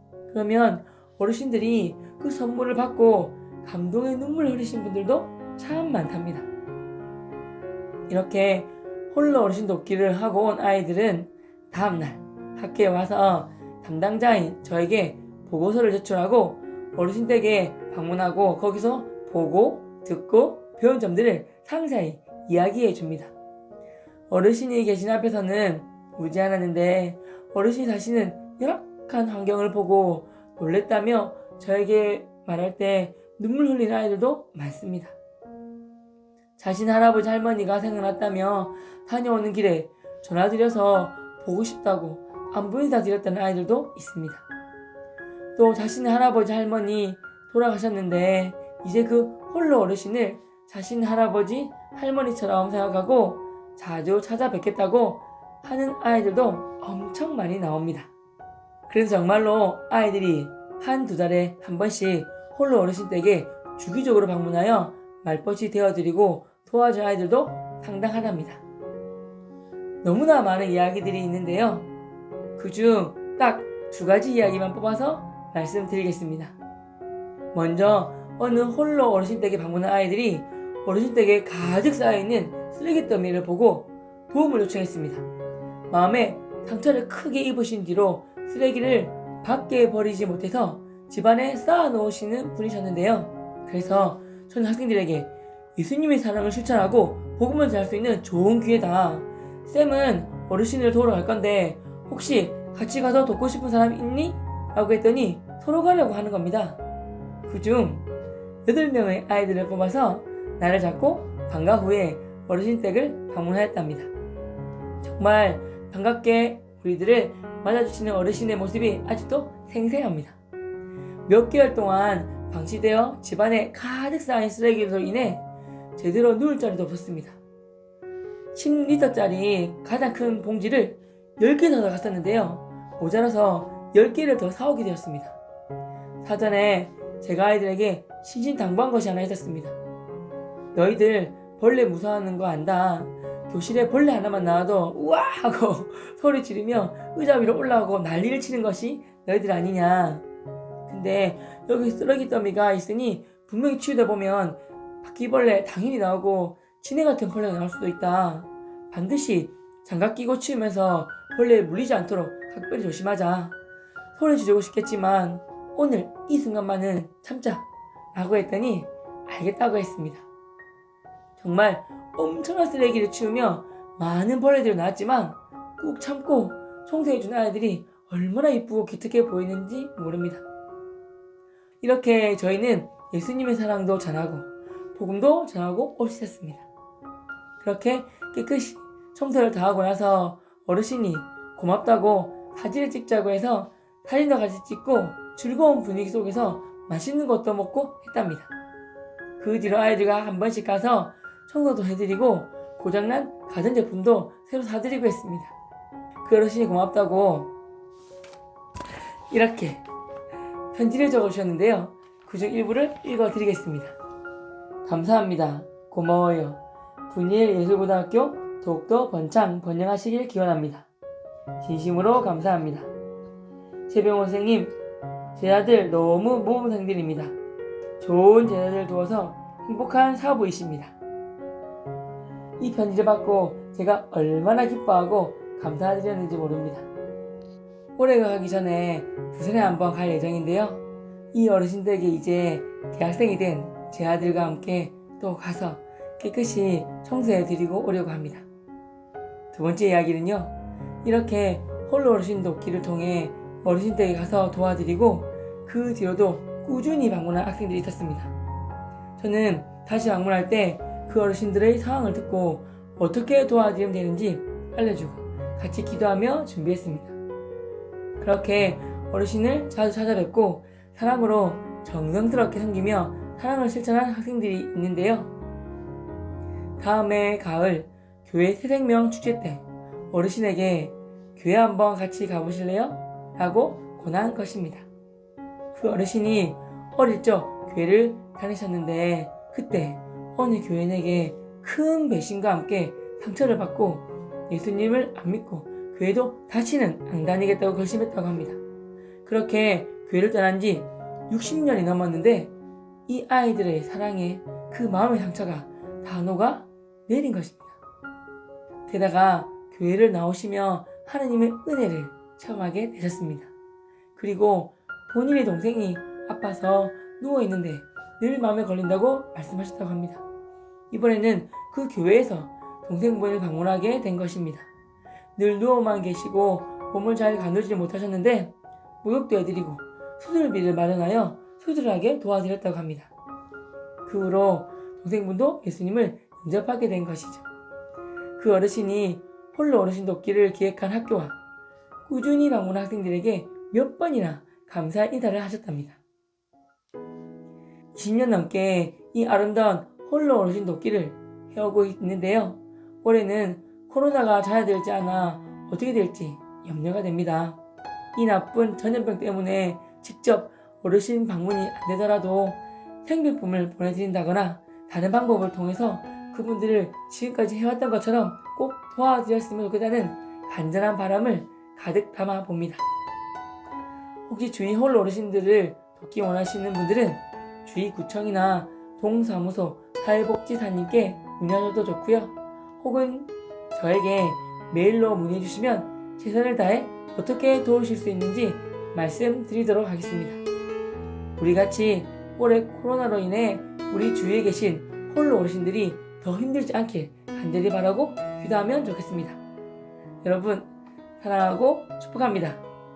그러면 어르신들이 그 선물을 받고 감동의 눈물 흘리신 분들도 참 많답니다. 이렇게 홀로 어르신 돕기를 하고 온 아이들은 다음날 학교에 와서 담당자인 저에게 보고서를 제출하고 어르신 댁에 방문하고 거기서 보고 듣고 배운 점들을 상세히 이야기해 줍니다. 어르신이 계신 앞에서는 무지 않았는데 어르신 자신은 열악한 환경을 보고 놀랬다며 저에게 말할 때 눈물 흘리는 아이들도 많습니다. 자신 할아버지 할머니가 생각났다며 다녀오는 길에 전화드려서 보고 싶다고 안부 인사 드렸다는 아이들도 있습니다. 또 자신의 할아버지 할머니 돌아가셨는데 이제 그 홀로 어르신을 자신 할아버지 할머니처럼 생각하고 자주 찾아뵙겠다고 하는 아이들도 엄청 많이 나옵니다. 그래서 정말로 아이들이 한 두 달에 한 번씩 홀로 어르신 댁에 주기적으로 방문하여 말벗이 되어드리고 도와준 아이들도 상당하답니다. 너무나 많은 이야기들이 있는데요. 그 중 딱 두 가지 이야기만 뽑아서 말씀드리겠습니다. 먼저 어느 홀로 어르신 댁에 방문한 아이들이 어르신 댁에 가득 쌓여있는 쓰레기 더미를 보고 도움을 요청했습니다. 마음에 상처를 크게 입으신 뒤로 쓰레기를 밖에 버리지 못해서 집안에 쌓아 놓으시는 분이셨는데요. 그래서 전 학생들에게 예수님의 사랑을 실천하고 복음을 전할 수 있는 좋은 기회다. 쌤은 어르신을 도우러 갈 건데 혹시 같이 가서 돕고 싶은 사람 있니? 라고 했더니 서로 가려고 하는 겁니다. 그중 8명의 아이들을 뽑아서 나를 잡고 방과 후에 어르신 댁을 방문하였답니다. 정말 반갑게 우리들을 맞아주시는 어르신의 모습이 아직도 생생합니다. 몇 개월 동안 방치되어 집안에 가득 쌓인 쓰레기로 인해 제대로 누울 자리도 없었습니다. 10리터짜리 가장 큰 봉지를 10개 더 나갔었는데요. 모자라서 10개를 더 사오게 되었습니다. 사전에 제가 아이들에게 신신당부한 것이 하나 있었습니다. 너희들 벌레 무서워하는 거 안다. 교실에 벌레 하나만 나와도 우와 하고 소리 지르며 의자 위로 올라오고 난리를 치는 것이 너희들 아니냐. 근데 여기 쓰레기 더미가 있으니 분명히 치우다 보면 바퀴벌레 당연히 나오고 치네 같은 벌레가 나올 수도 있다. 반드시 장갑 끼고 치우면서 벌레에 물리지 않도록 각별히 조심하자. 소리 지르고 싶겠지만 오늘 이 순간만은 참자. 라고 했더니 알겠다고 했습니다. 정말 엄청난 쓰레기를 치우며 많은 벌레들이 나왔지만 꾹 참고 청소해준 아이들이 얼마나 이쁘고 기특해 보이는지 모릅니다. 이렇게 저희는 예수님의 사랑도 전하고 복음도 전하고 오셨습니다. 그렇게 깨끗이 청소를 다 하고 나서 어르신이 고맙다고 사진을 찍자고 해서 사진도 같이 찍고 즐거운 분위기 속에서 맛있는 것도 먹고 했답니다. 그 뒤로 아이들과 한 번씩 가서 청소도 해드리고 고장난 가전제품도 새로 사드리고 했습니다. 그 어르신이 고맙다고 이렇게 편지를 적어주셨는데요. 그중 일부를 읽어드리겠습니다. 감사합니다. 고마워요. 분일 예술고등학교 더욱더 번창 번영하시길 기원합니다. 진심으로 감사합니다. 최병호 선생님 제자들 너무 모범생들입니다. 좋은 제자들 두어서 행복한 사부이십니다. 이 편지를 받고 제가 얼마나 기뻐하고 감사드렸는지 모릅니다. 올해가 가기 전에 부산에 한번 갈 예정인데요. 이 어르신들에게 이제 대학생이 된 제 아들과 함께 또 가서 깨끗이 청소해 드리고 오려고 합니다. 두 번째 이야기는요. 이렇게 홀로 어르신 돕기를 통해 어르신 댁에 가서 도와드리고 그 뒤로도 꾸준히 방문한 학생들이 있었습니다. 저는 다시 방문할 때 그 어르신들의 상황을 듣고 어떻게 도와드리면 되는지 알려주고 같이 기도하며 준비했습니다. 그렇게 어르신을 자주 찾아뵙고 사랑으로 정성스럽게 섬기며 사랑을 실천한 학생들이 있는데요. 다음해 가을 교회 새생명 축제 때 어르신에게 교회 한번 같이 가보실래요? 라고 권한 것입니다. 그 어르신이 어릴 적 교회를 다니셨는데 그때 어느 교인에게 큰 배신과 함께 상처를 받고 예수님을 안 믿고 교회도 다시는 안 다니겠다고 결심했다고 합니다. 그렇게 교회를 떠난 지 60년이 넘었는데 이 아이들의 사랑에 그 마음의 상처가 다 녹아 내린 것입니다. 게다가 교회를 나오시며 하나님의 은혜를 체험하게 되셨습니다. 그리고 본인의 동생이 아파서 누워있는데 늘 마음에 걸린다고 말씀하셨다고 합니다. 이번에는 그 교회에서 동생분을 방문하게 된 것입니다. 늘 누워만 계시고 몸을 잘 가누지 못하셨는데 목욕도 해드리고 수술비를 마련하여 수술하게 도와드렸다고 합니다. 그 후로 동생분도 예수님을 영접하게 된 것이죠. 그 어르신이 홀로 어르신 돕기를 기획한 학교와 꾸준히 방문한 학생들에게 몇 번이나 감사의 인사를 하셨답니다. 20년 넘게 이 아름다운 홀로 어르신 돕기를 해오고 있는데요. 올해는 코로나가 잦아들지 않아 어떻게 될지 염려가 됩니다. 이 나쁜 전염병 때문에 직접 어르신 방문이 안 되더라도 생필품을 보내드린다거나 다른 방법을 통해서 그분들을 지금까지 해왔던 것처럼 꼭 도와드렸으면 좋겠다는 간절한 바람을 가득 담아 봅니다. 혹시 주위 홀로 어르신들을 돕기 원하시는 분들은 주위 구청이나 동사무소 사회복지사님께 문의하셔도 좋고요. 혹은 저에게 메일로 문의해 주시면 최선을 다해 어떻게 도우실 수 있는지 말씀드리도록 하겠습니다. 우리 같이 올해 코로나로 인해 우리 주위에 계신 홀로 어르신들이 더 힘들지 않길 간절히 바라고 기도하면 좋겠습니다. 여러분 사랑하고 축복합니다.